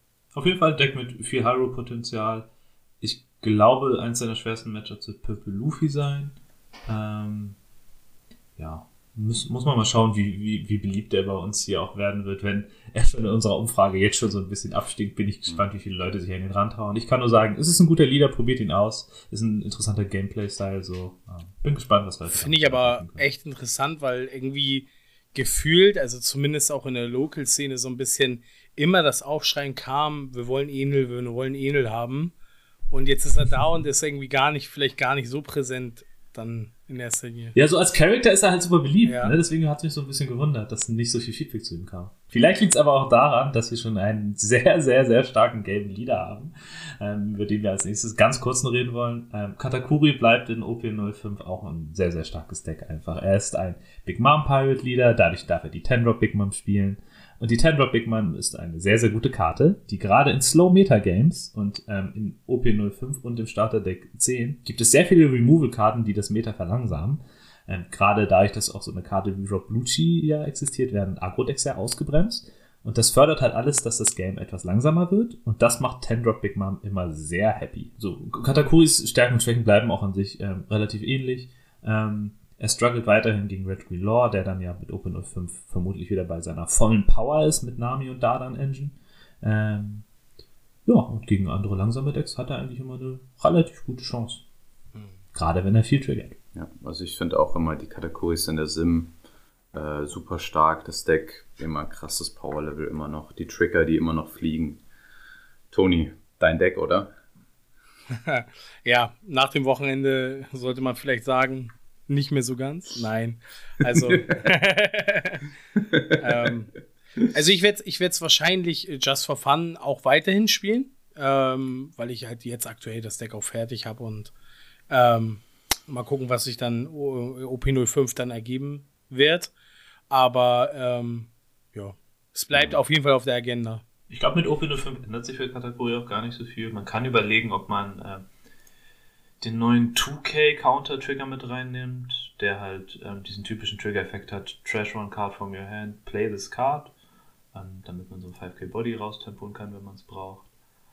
Auf jeden Fall ein Deck mit viel Hyrule-Potenzial. Ich glaube, eins seiner schwersten Matchups wird Purple Luffy sein. Ähm, ja, muss, muss man mal schauen, wie, wie, wie beliebt er bei uns hier auch werden wird. Wenn er schon in unserer Umfrage jetzt schon so ein bisschen abstinkt, bin ich gespannt, wie viele Leute sich an den Rand hauen. Ich kann nur sagen, es ist ein guter Leader, probiert ihn aus. Ist ein interessanter Gameplay-Style, so. bin gespannt, was heute Finde ich aber echt interessant, weil irgendwie gefühlt, also zumindest auch in der Local-Szene, so ein bisschen immer das Aufschreien kam, wir wollen Enel, wir wollen Enel haben. Und jetzt ist er da und ist irgendwie gar nicht, vielleicht gar nicht so präsent dann in erster Linie. Ja, so als Charakter ist er halt super beliebt. Ja. Ne? Deswegen hat es mich so ein bisschen gewundert, dass nicht so viel Feedback zu ihm kam. Vielleicht liegt es aber auch daran, dass wir schon einen sehr, sehr, sehr starken gelben Leader haben, ähm, über den wir als nächstes ganz kurz noch reden wollen. Ähm, Katakuri bleibt in OP05 auch ein sehr, sehr starkes Deck einfach. Er ist ein Big Mom Pirate Leader, dadurch darf er die 10-Drop Big Mom spielen. Und die 10-Drop Big Mom ist eine sehr, sehr gute Karte, die gerade in Slow Meta Games und ähm, in OP05 und im Starterdeck 10 gibt es sehr viele Removal-Karten, die das Meta verlangsamen. Ähm, gerade dadurch, dass auch so eine Karte wie Rob Lucci ja existiert, werden Agro-Decks sehr ausgebremst. Und das fördert halt alles, dass das Game etwas langsamer wird. Und das macht 10-Drop Big Mom immer sehr happy. So, Katakuris Stärken und Schwächen bleiben auch an sich ähm, relativ ähnlich. Ähm, er struggelt weiterhin gegen Red Green Law, der dann ja mit Open 05 vermutlich wieder bei seiner vollen Power ist mit Nami und Dardan Engine. Ähm, ja, und gegen andere langsame Decks hat er eigentlich immer eine relativ gute Chance. Mhm. Gerade wenn er viel triggert. Ja, also ich finde auch immer die Katakuris in der Sim äh, super stark. Das Deck immer krasses Power-Level immer noch. Die Trigger, die immer noch fliegen. Toni, dein Deck, oder? ja, nach dem Wochenende sollte man vielleicht sagen, nicht mehr so ganz. Nein. Also, ähm, also ich werde ich es wahrscheinlich Just for Fun auch weiterhin spielen, ähm, weil ich halt jetzt aktuell das Deck auch fertig habe und ähm, mal gucken, was sich dann OP05 dann ergeben wird. Aber ähm, ja, es bleibt ja. auf jeden Fall auf der Agenda. Ich glaube, mit OP05 ändert sich für Kategorie auch gar nicht so viel. Man kann überlegen, ob man äh, den neuen 2K Counter Trigger mit reinnimmt, der halt ähm, diesen typischen Trigger-Effekt hat: Trash one card from your hand, play this card, ähm, damit man so ein 5K Body raustempoen kann, wenn man es braucht.